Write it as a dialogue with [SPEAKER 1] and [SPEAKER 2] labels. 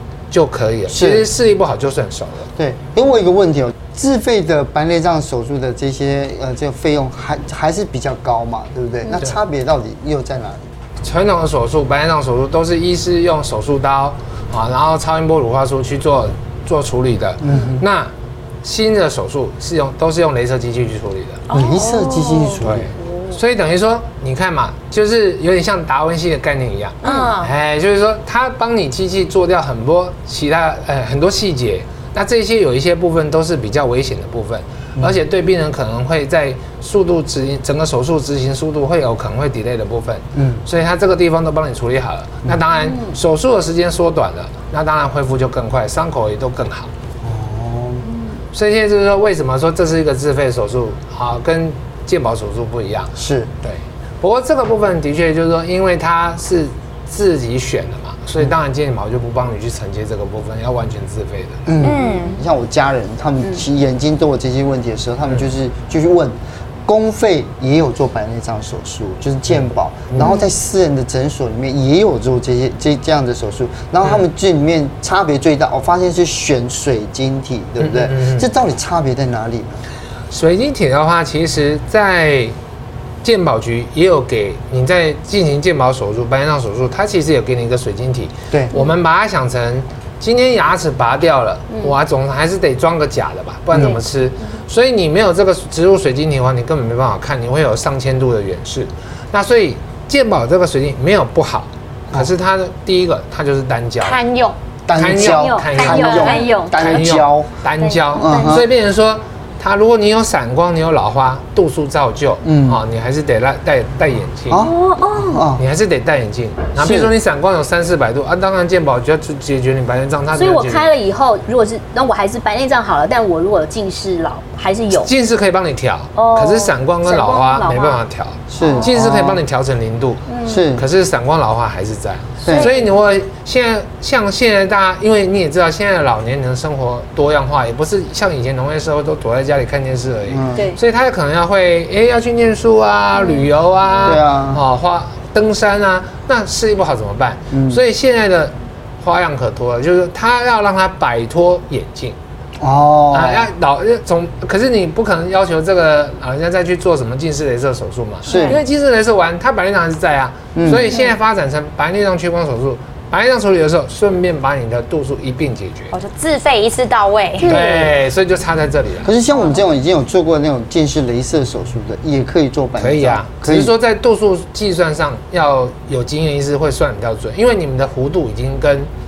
[SPEAKER 1] 就可以了。
[SPEAKER 2] 是
[SPEAKER 1] 其实视力不好就算熟了。
[SPEAKER 2] 对，因为我有一个问题哦，自费的白内障手术的这些呃这个费用还还是比较高嘛，对不
[SPEAKER 1] 嗯
[SPEAKER 2] 对？那差别到底又在哪里？
[SPEAKER 1] 传统的手术，白内障手术都是医师用手术刀啊，然后超音波乳化术去做做处理的。嗯，那新的手术是用都是用镭射机器去处理的。
[SPEAKER 3] 哦
[SPEAKER 2] 镭射机器去处理，
[SPEAKER 1] 所以等于说，你看嘛，就是有点像达文西的概念一样。
[SPEAKER 3] 嗯，
[SPEAKER 1] 哎，就是说它帮你机器做掉很多其他呃很多细节，那这些有一些部分都是比较危险的部分，而且对病人可能会在速度执行整个手术执行速度会有可能会 delay 的部分，
[SPEAKER 2] 嗯
[SPEAKER 1] 嗯，所以它这个地方都帮你处理好了，那当然手术的时间缩短了，那当然恢复就更快，伤口也都更好。所以现在就是说，为什么说这是一个自费手术啊，跟健保手术不一样？
[SPEAKER 2] 是
[SPEAKER 1] 对，不过这个部分的确就是说，因为它是自己选的嘛，所以当然健保就不帮你去承接这个部分，要完全自费的。
[SPEAKER 2] 嗯，像我家人他
[SPEAKER 4] 嗯
[SPEAKER 2] 们其眼睛都有这些问题的时候，
[SPEAKER 1] 嗯
[SPEAKER 2] 他们就是就去问。公费也有做白内障手术，就是健保，
[SPEAKER 1] 嗯
[SPEAKER 2] 然后在私人的诊所里面也有做这些这这样的手术，然后他们这里面差别最大，
[SPEAKER 1] 嗯
[SPEAKER 2] 我发现是选水晶体，对不对？这到底差别在哪里呢？
[SPEAKER 1] 水晶体的话，其实在健保局也有给你在进行健保手术、白内障手术，它其实有给你一个水晶体。
[SPEAKER 2] 对
[SPEAKER 1] 我们把它想成，今天牙齿拔掉了，
[SPEAKER 4] 嗯
[SPEAKER 1] 我总还是得装个假的吧，不然怎么吃？所以你没有这个植入水晶体的话，你根本没办法看，你会有上千度的远视。那所以健保这个水晶没有不好，
[SPEAKER 4] 嗯
[SPEAKER 1] 可是它的第一个它就是单焦，
[SPEAKER 3] 堪用，
[SPEAKER 2] 单焦、
[SPEAKER 1] 堪
[SPEAKER 4] 堪
[SPEAKER 1] 用
[SPEAKER 4] 用堪用
[SPEAKER 2] 单
[SPEAKER 1] 单
[SPEAKER 2] 焦
[SPEAKER 1] 焦，，单焦
[SPEAKER 2] 嗯，哼
[SPEAKER 1] 所以变成说，它如果你有散光，你有老花，度数照旧，
[SPEAKER 2] 嗯
[SPEAKER 1] 嗯，哦，你还是得戴戴戴眼镜，
[SPEAKER 2] 哦
[SPEAKER 4] 哦哦，
[SPEAKER 2] 哦，
[SPEAKER 1] 你还是得戴眼镜。然后比如说你散光有三四百度啊，当然健保就要去解决你白内障，它
[SPEAKER 4] 所以
[SPEAKER 1] 没有啊
[SPEAKER 4] 我
[SPEAKER 1] 解决
[SPEAKER 4] 开了以后，如果是那我还是白内障好了，但我如果有近视老还是有，
[SPEAKER 1] 近视可以帮你调，
[SPEAKER 4] 哦
[SPEAKER 1] 可是散光跟老
[SPEAKER 4] 散
[SPEAKER 1] 花
[SPEAKER 4] 光跟
[SPEAKER 1] 没
[SPEAKER 4] 老花
[SPEAKER 1] 办法调，
[SPEAKER 2] 是
[SPEAKER 1] 近视可以帮你调成零度，
[SPEAKER 2] 是
[SPEAKER 1] 嗯可是散光老花还是在。
[SPEAKER 2] 对
[SPEAKER 1] 所以你会现在像现在大家，因为你也知道，现在的老年人生活多样化，也不是像以前农业时候都躲在家里看电视而已。
[SPEAKER 2] 嗯
[SPEAKER 4] 对
[SPEAKER 1] 所以他可能要会，哎、要去念书啊、旅游啊，
[SPEAKER 2] 对啊嗯
[SPEAKER 1] 哦，花登山啊，那视力不好怎么办？所以现在的花样可多了，就是他要让他摆脱眼镜。
[SPEAKER 2] 哦，
[SPEAKER 1] 啊，要老要从，可是你不可能要求这个老人家再去做什么近视雷射手术嘛？
[SPEAKER 2] 是
[SPEAKER 1] 因为近视雷射完，它白内障还是在啊，
[SPEAKER 2] 嗯
[SPEAKER 1] 所以现在发展成白内障屈光手术，白内障处理的时候，顺便把你的度数一并解决。
[SPEAKER 2] 哦
[SPEAKER 3] 我哦就自费一次到位。
[SPEAKER 1] 对，所以就差在这里了。
[SPEAKER 2] 可是像我们这种已经有做过那种近视雷射手术的，也可以做白内障
[SPEAKER 1] 可以啊，
[SPEAKER 2] 可
[SPEAKER 1] 只
[SPEAKER 2] 以
[SPEAKER 1] 是说在度数计算上要有经验医师会算比较准，因为你们的弧度已经跟